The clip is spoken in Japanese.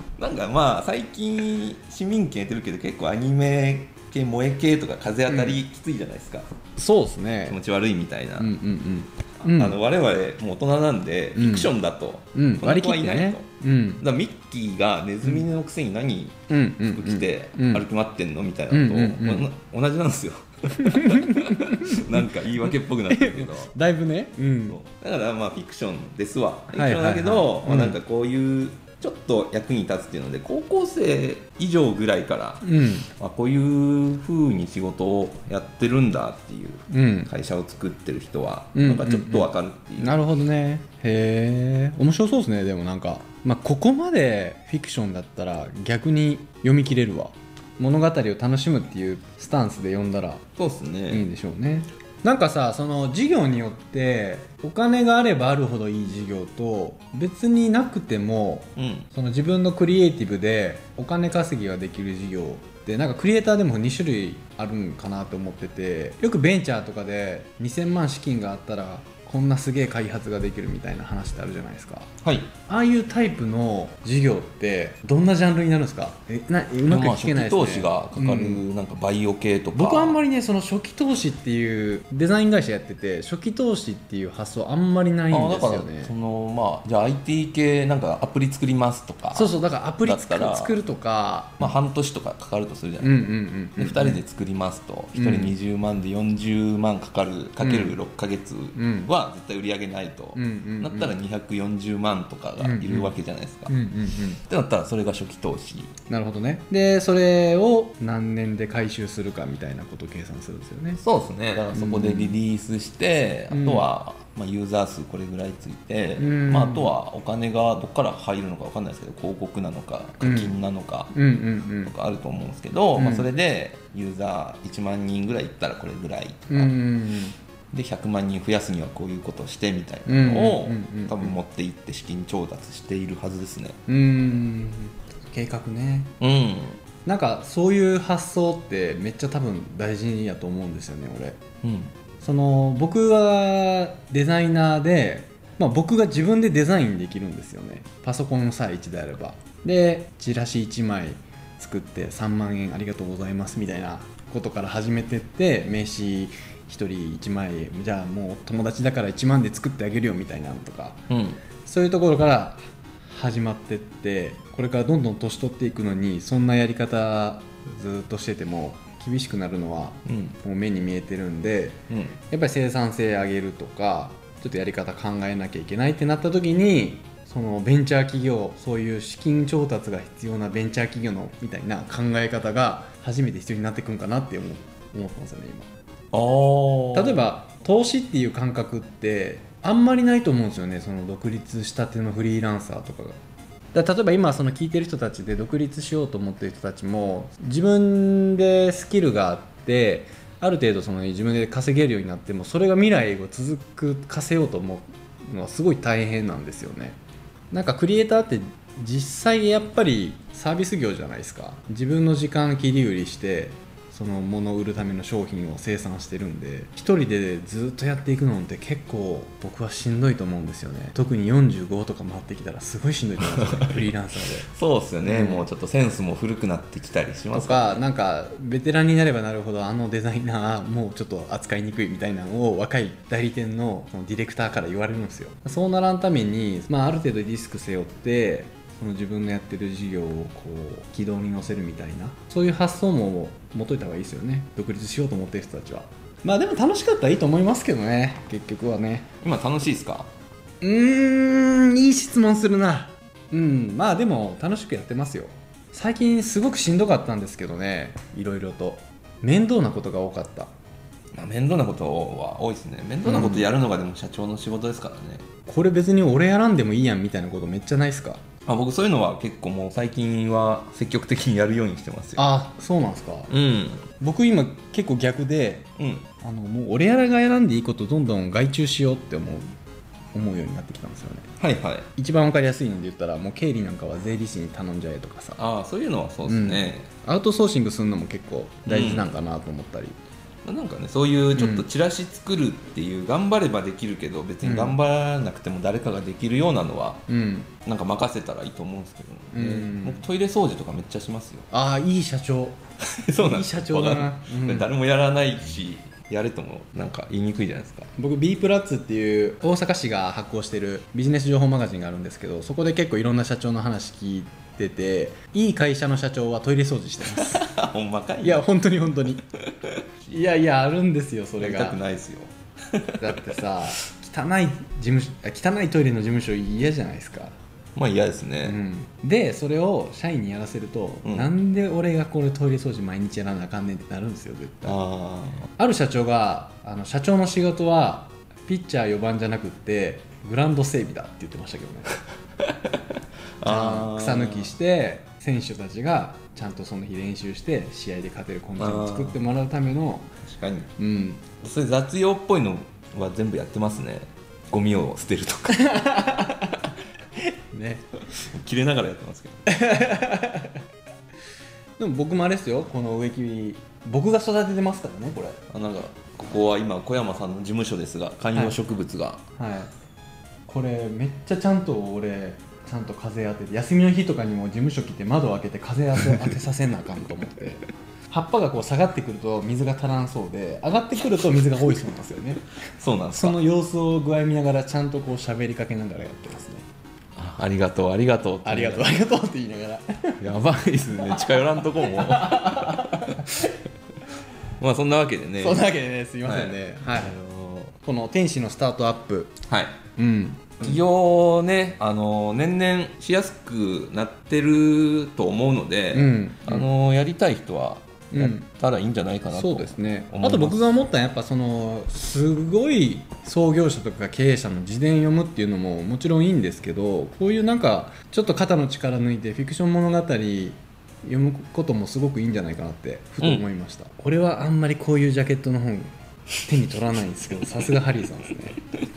なんかまあ最近市民権やってるけど結構アニメ系萌え系とか風当たりきついじゃないですか、そうっす気ね持ち悪いみたいな、うんうんうんあの我々もう大人なんで、うんフィクションだと、うんこんな割り子は切っいてないと、ねうんだからミッキーがネズミのくせに何うんうん服着てうん歩き回ってんのみたいなのと、うんうんうんおな同じなんですよ なんか言い訳っぽくなってるけどだいぶねうんそうだからまあフィクションですわフいィクションだけはいどはいまうあんなんかこういうちょっと役に立つっていうので高校生以上ぐらいから、うんまあ、こういう風に仕事をやってるんだっていううん会社を作ってる人はうんなんかちょっとわかるっていう、なるほどねへえ面白そうですねでもなんか、まあ、ここまでフィクションだったら逆に読み切れるわ物語を楽しむっていうスタンスで読んだらそうですいいんねでしょうねなんかさその事業によってお金があればあるほどいい事業と別になくてもうんその自分のクリエイティブでお金稼ぎができる事業ってなんかクリエイターでも2種類あるんかなと思っててよくベンチャーとかで2000万資金があったらこんなすげえ開発ができるみたいな話ってあるじゃないですかはいああいうタイプの事業ってどんなジャンルになるんですかえなうまく聞けないまあ初ですね、期投資がかかうるんなんかバイオ系とか、僕あんまりりねその初期投資っていうデザイン会社やってて初期投資っていう発想あんまりないんあだですからよねそのまあじゃあ IT 系なんかアプリ作りますとかそうそうだからアプリ作だったるら作るとかまあ、半年とかかかるとするじゃないですかうんうんうんうんで2人で作りますと1人20万で40万かかるかける6ヶ月は絶対売り上げないと、うんうんうんなったら240万とかがいるわけじゃないですか、うんうんうっんてなったらそれが初期投資なるほどねでそれを何年で回収するかみたいなことを計算するんですよねそうですねだからそこでリリースして、うんあとは、まあ、ユーザー数これぐらいついて、うんまあ、あとはお金がどっから入るのかわかんないですけど広告なのか課金なのか、うんうんとかあると思うんですけど、まうあ、んそれでユーザー1万人ぐらいいったらこれぐらいとか、うんうんうんで100万人増やすにはこういうことをしてみたいなのをうんうんうんうん多分持っていって資金調達しているはずですね。うんうん計画ねうん、なんかそういう発想ってめっちゃ多分大事やと思うんですよね俺うん、その僕はデザイナーで、まあ、僕が自分でデザインできるんですよねパソコンさえ1台あればでチラシ1枚作って3万円ありがとうございますみたいなことから始めてって名刺1人1枚じゃあもう友達だから1万で作ってあげるよみたいなのとかうん、そういうところから始まってってこれからどんどん年取っていくのにそんなやり方ずっとしてても厳しくなるのはうん、もう目に見えてるんでうん、やっぱり生産性上げるとかちょっとやり方考えなきゃいけないってなった時にそのベンチャー企業そういう資金調達が必要なベンチャー企業のみたいな考え方が初めて必要になってくるんかなって思う思ったんですよねあ今例えば投資っていう感覚ってあんまりないと思うんですよねその独立したてのフリーランサーとかが。だから例えば今その聞いてる人たちで独立しようと思ってる人たちも自分でスキルがあってある程度その自分で稼げるようになってもそれが未来を続く稼ごうと思うのはすごい大変なんですよねなんかクリエイターって実際やっぱりサービス業じゃないですか自分の時間切り売りしてその物を売るための商品を生産してるんで一人でずっとやっていくのって結構僕はしんどいと思うんですよね特に45とか回ってきたらすごいしんどいと思うんですよねフリーランサーでそうですよね、うんもうちょっとセンスも古くなってきたりしまとすからかなんかベテランになればなるほどあのデザイナーもうちょっと扱いにくいみたいなのを若い代理店のそのディレクターから言われるんですよそうならんために、まあ、ある程度リスク背負ってその自分のやってる事業をこう軌道に乗せるみたいなそういう発想も持っといた方がいいですよね独立しようと思ってる人たちはまあでも楽しかったらいいと思いますけどね結局はね今楽しいですかうーんいい質問するなうんまあでも楽しくやってますよ最近すごくしんどかったんですけどねいろいろと面倒なことが多かったまあ面倒なことは多いですね面倒なことやるのがでも社長の仕事ですからね、これ別に俺やらんでもいいやんみたいなことめっちゃないですかまあ、僕そういうのは結構もう最近は積極的にやるようにしてますよあそうなんですかうん僕今結構逆でうんあのもう俺やらが選んでいいことどんどん外注しようって思う思うようになってきたんですよねはいはい一番わかりやすいので言ったらもう経理なんかは税理士に頼んじゃえとかさああそういうのはそうですね、アウトソーシングするのも結構大事なんかなと思ったり、まあなんかねそういうちょっとチラシ作るっていう、頑張ればできるけど別に頑張らなくても誰かができるようなのは、うん、なんか任せたらいいと思うんですけど、ねうん僕トイレ掃除とかめっちゃしますよああいい社長 そうなんいいです社長だなわかんないうん誰もやらないしやれともなんか言いにくいじゃないです か僕 B プラッツっていう大阪市が発行してるビジネス情報マガジンがあるんですけどそこで結構いろんな社長の話聞いてていい会社の社長はトイレ掃除してます ほんまかいいや本当に本当にいやいやあるんですよそやれりたがくないですよだってさ汚い事務所あ汚いトイレの事務所嫌じゃないですかまあ嫌ですね、うん、でそれを社員にやらせると、うんなんで俺がこれトイレ掃除毎日やらなあかんねんってなるんですよ絶対あある社長があの社長の仕事はピッチャー4番じゃなくってグラウンド整備だって言ってましたけどねー あー草抜きして選手たちがちゃんとその日練習して試合で勝てるコンディションを作ってもらうための確かにうんそれ雑用っぽいのは全部やってますねゴミを捨てるとか ね切れながらやってますけどでも僕もあれですよこの植木僕が育ててますからねこれあなんかここは今小山さんの事務所ですが観葉植物が、はいこれめっちゃちゃんと俺ちゃんと風当てて休みの日とかにも事務所来て窓開けて風当 て当てさせなあかんと思って葉っぱがこう下がってくると水が足らんそうで上がってくると水が多いそうなんですよ ねそうなんですそかの様子を具合見ながらちゃんとこう喋りかけながらやってますねあありがとうありがとうってありがとうありがとうって言いながらやばいですね近寄らんと こもまあそんなわけでねそんなわけでねすいませんねはい、あのこの天使のスタートアップはいうん起業ね、あの年々しやすくなってると思うので、うんあのやりたい人はうんやったらいいんじゃないかなと、そうですね思いますあと僕が思ったのはやっぱそのすごい創業者とか経営者の自伝読むっていうのももちろんいいんですけどこういうなんかちょっと肩の力抜いてフィクション物語読むこともすごくいいんじゃないかなってふと思いました、俺はあんまりこういうジャケットの本手に取らないんですけ どさすがハリーさんですね